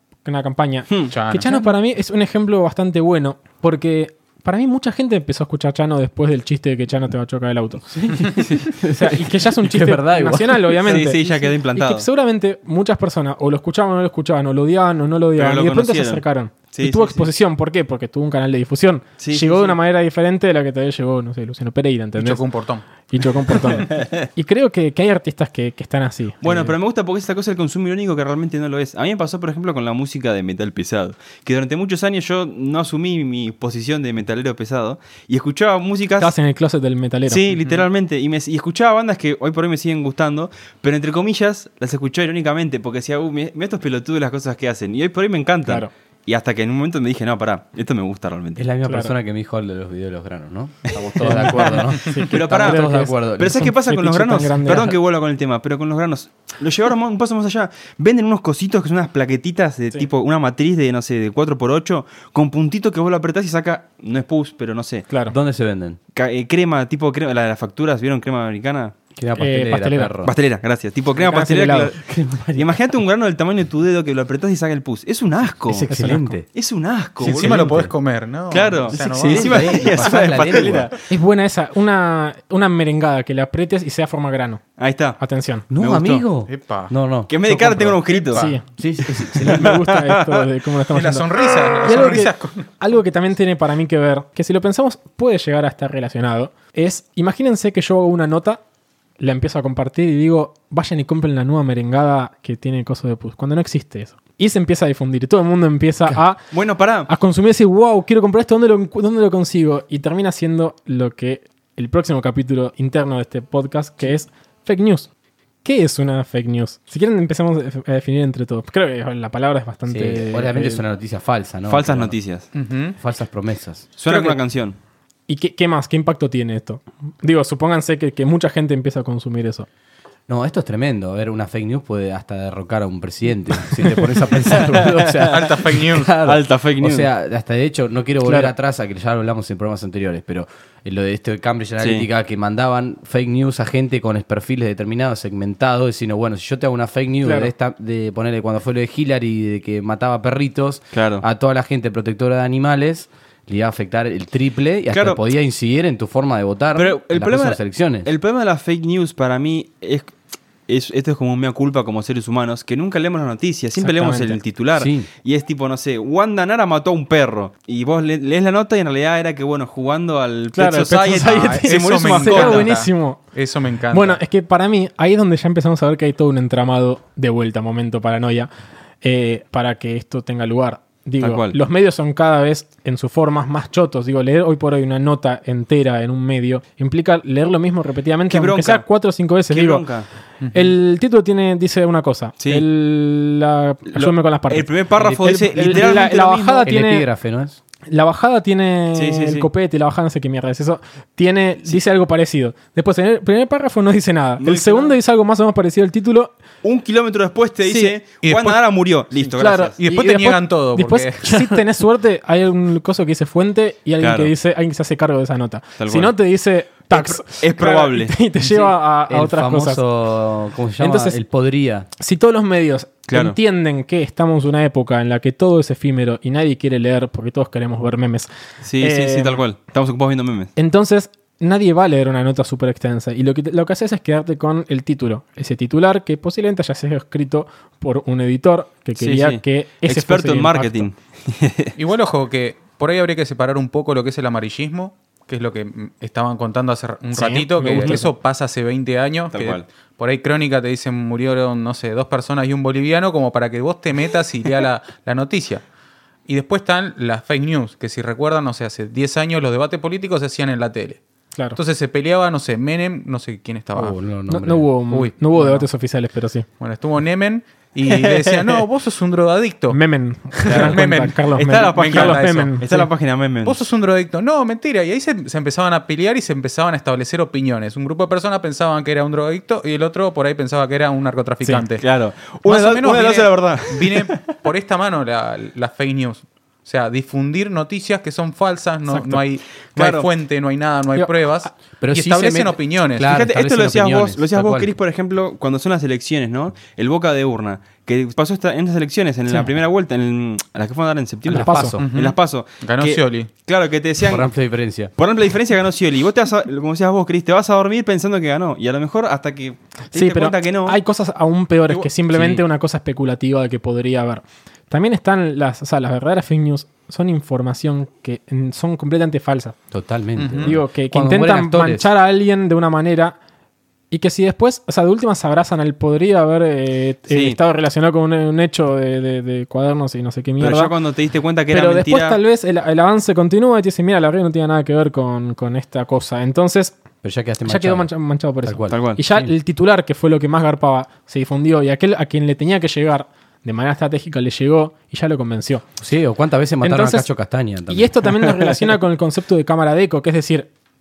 una campaña. Hmm. Chano. Que Chano para mí es un ejemplo bastante bueno, porque para mí mucha gente empezó a escuchar Chano después del chiste de que Chano te va a chocar el auto. O sea, y que ya es un Y que es chiste verdad igual. nacional, obviamente. Sí, sí, ya quedó implantado. Y que seguramente muchas personas o lo escuchaban o no lo escuchaban, o lo odiaban o no lo odiaban, Pero lo y de pronto se conocieron. acercaron. Sí, y tuvo sí, sí. exposición, ¿por qué? Porque tuvo un canal de difusión. Sí, sí, Llegó de sí. una manera diferente de la que todavía llegó, no sé, Luciano Pereira, Y ¿entendés? chocó un portón. Y chocó un portón. y creo que, que hay artistas que, que están así. Bueno, Eh, pero me gusta porque es esta cosa del consumo irónico que realmente no lo es. A mí me pasó, por ejemplo, con la música de metal pesado. Que durante muchos años yo no asumí mi posición de metalero pesado y escuchaba músicas. Estabas en el closet del metalero. Sí, literalmente. Y, me, y escuchaba bandas que hoy por hoy me siguen gustando, pero entre comillas las escuchaba irónicamente porque decía, uh, mira estos pelotudos las cosas que hacen. Y hoy por hoy me encantan. Claro. Y hasta que en un momento me dije, no, pará, esto me gusta realmente. Es la misma Claro. persona que me dijo el de los videos de los granos, ¿no? Estamos todos de acuerdo, ¿no? Pero pará, Estamos todos de que es- acuerdo. Pero Es ¿sabes qué un pasa con los fetiche tan granos? grande. Perdón que vuelva con el tema, pero con los granos. Lo llevaron un paso más allá. Venden unos cositos que son unas plaquetitas de tipo una matriz de, no sé, de 4x8 con puntito que vos lo apretás y saca, no es pus, pero no sé. Claro. ¿Dónde se venden? ca- eh, crema, tipo crema, la de las facturas, ¿vieron crema americana? Que era Eh, pastelera, pastelera. perro. Pastelera, gracias. Tipo crema Acá hace el pastelera. helado. que lo- Imagínate un grano del tamaño de tu dedo que lo apretás y saca el pus. Es un asco. Es excelente. Es un asco. Si boludo. encima lo podés comer, ¿no? Claro. O sea, no Sí, va. sí, encima- Excelente, encima pasás de la pastelera. lengua. Es buena esa, una, una merengada que la aprietes y sea forma grano. Ahí está. Atención. Me No, gustó. amigo. Epa. No, no. Que en vez de Yo cara compro. tengo un agujerito. Sí. Sí, sí, sí, sí. Me gusta esto de cómo lo estamos Y la haciendo. sonrisa. Y Las algo que, sonrisas con- algo que también tiene para mí que ver, que si lo pensamos puede llegar a estar relacionado, es imagínense que yo hago una nota, la empiezo a compartir y digo, vayan y compren la nueva merengada que tiene el coso de pus, cuando no existe eso. Y se empieza a difundir, todo el mundo empieza a, Bueno, pará. a consumir y decir, wow, quiero comprar esto, ¿dónde lo, encu- ¿dónde lo consigo? Y termina siendo lo que el próximo capítulo interno de este podcast, que es fake news. ¿Qué es una fake news? Si quieren empezamos a definir entre todos. Creo que la palabra es Sí, bastante... obviamente eh, es una noticia falsa, ¿no? Falsas Pero- noticias. Ujú. Falsas promesas. Suena Creo como que- una canción. ¿Y qué, qué más? ¿Qué impacto tiene esto? Digo, supónganse que, que mucha gente empieza a consumir eso. No, esto es tremendo. A ver, una fake news puede hasta derrocar a un presidente. si te pones a pensar, boludo, o sea, Alta fake news. Claro. Alta fake news. O sea, hasta de hecho, no quiero volver Claro. atrás a que ya lo hablamos en programas anteriores, pero en lo de esto de Cambridge Analytica, que mandaban fake news a gente con perfiles determinados, segmentados, diciendo, bueno, si yo te hago una fake news Claro. de esta, de ponerle cuando fue lo de Hillary, de que mataba perritos, Claro. a toda la gente protectora de animales, le iba a afectar el triple y hasta Claro. podía incidir en tu forma de votar en Pero el las problema, próximas elecciones. el problema de las fake news para mí es, es- esto es como un mea culpa como seres humanos, que nunca leemos las noticias, siempre leemos el Exactamente. titular. Sí. Y es tipo, no sé, Wanda Nara mató a un perro. Y vos le- lees la nota y en realidad era que, bueno, jugando al Claro, Pet al Society, Pet Society. se Eso murió su me mascota. Sería buenísimo. Eso me encanta. Bueno, es que para mí, ahí es donde ya empezamos a ver que hay todo un entramado de vuelta, momento paranoia, eh, para que esto tenga lugar. Tal Digo, cual. los medios son cada vez en sus formas más chotos. Digo, leer hoy por hoy una nota entera en un medio implica leer lo mismo repetidamente, Qué aunque bronca. sea cuatro o cinco veces. Qué Digo, bronca. el título tiene, dice una cosa. Sí. El, la- ayúdame con las partes. El primer párrafo El- dice el- literalmente la- la lo mismo. bajada- El tiene- epígrafe, ¿no es? La bajada tiene Sí, sí, sí. el copete, la bajada no sé qué mierda es eso. Tiene, dice algo parecido. Después, en el primer párrafo no dice nada. No el dice segundo nada. dice algo más o menos parecido al título. Un kilómetro después te Sí. dice, Y Wanda después- Nara murió. Listo, Claro. gracias. Y después te niegan todo, Después, porque- si tenés suerte, hay un coso que dice fuente y alguien Claro. que dice, alguien que se hace cargo de esa nota. Tal si cual. no, te dice tax. Es pro- es probable. Claro, y te lleva a, a el otras famoso, cosas. ¿cómo se llama? Entonces- el podría. Si todos los medios Claro. entienden que estamos en una época en la que todo es efímero y nadie quiere leer porque todos queremos ver memes, Sí, Eh, sí, sí, tal cual. Estamos ocupados viendo memes. Entonces, nadie va a leer una nota súper extensa. Y lo que, lo que haces es quedarte con el título. Ese titular que posiblemente haya sido escrito por un editor que Sí, quería sí. que ese fuese Experto el en impacto. marketing. Igual, ojo, que por ahí habría que separar un poco lo que es el amarillismo, que es lo que mm, estaban contando hace r- un Sí, ratito, me que gusta eso pasa hace 20 años. Tal que cual. Por ahí crónica te dicen murieron, no sé, dos personas y un boliviano, como para que vos te metas y leas la, la noticia. Y después están las fake news, que si recuerdan, no sé, hace 10 años los debates políticos se hacían en la tele. Claro. Entonces se peleaba, no sé, Menem, no sé quién estaba. Oh, no, no, ah, no, hombre. no hubo, Uy, no hubo bueno. debates oficiales, pero sí. Bueno, estuvo Nemen y le decía, no, vos sos un drogadicto. Memen. Se dan cuenta, Memen. Carlos Está Memen. la página Carlos de eso. Memen, Está sí. la página memes. Vos sos un drogadicto. No, mentira. Y ahí se, se empezaban a pelear y se empezaban a establecer opiniones. Un grupo de personas pensaban que era un drogadicto y el otro por ahí pensaba que era un narcotraficante. Claro. Más Una o menos una de las es la verdad. vine por esta mano la, la fake news. O sea, difundir noticias que son falsas, no, Exacto. no hay, no Claro. hay fuente, no hay nada, no hay Digo, pruebas. pero y sí se establecen mete- opiniones. Claro, Fíjate, esto lo establecen decías opiniones, vos, lo decías tal vos, cual. Cris, por ejemplo, cuando son las elecciones, ¿no? El boca de urna, que pasó esta- en estas elecciones, en la primera vuelta, en a las que fueron a dar en septiembre. Las PASO. En las paso. Ganó que, Scioli. Claro, que te decían. Por amplia diferencia. Por amplia diferencia ganó Scioli. Vos te vas a- como decías vos, Cris, te vas a dormir pensando que ganó. Y a lo mejor hasta que te Sí, diste pero cuenta que no. hay cosas aún peores Igual- que simplemente sí. una cosa especulativa de que podría haber. También están las, o sea, las verdaderas fake news son información que mm, son completamente falsas. Totalmente. boludo. Digo, que, que Cuando mueren intentan actores. manchar a alguien de una manera y que si después, o sea, de última se abrazan al podría haber eh, eh, Sí. estado relacionado con un, un hecho de, de- de cuadernos y no sé qué pero mierda. ya cuando te diste cuenta que Pero era después mentira. tal vez el, el avance continúa y te dicen, mira, la red no tiene nada que ver con, con esta cosa. Entonces, Pero ya quedaste ya quedó mancha- manchado. manchado por Tal eso. cual. Tal cual. Y ya Sí. el titular, que fue lo que más garpaba, se difundió y aquel a quien le tenía que llegar de manera estratégica le llegó y ya lo convenció. Sí, o cuántas veces mataron Entonces- a Cacho Castaña. también. Y esto también nos relaciona con el concepto de cámara de eco, que es decir,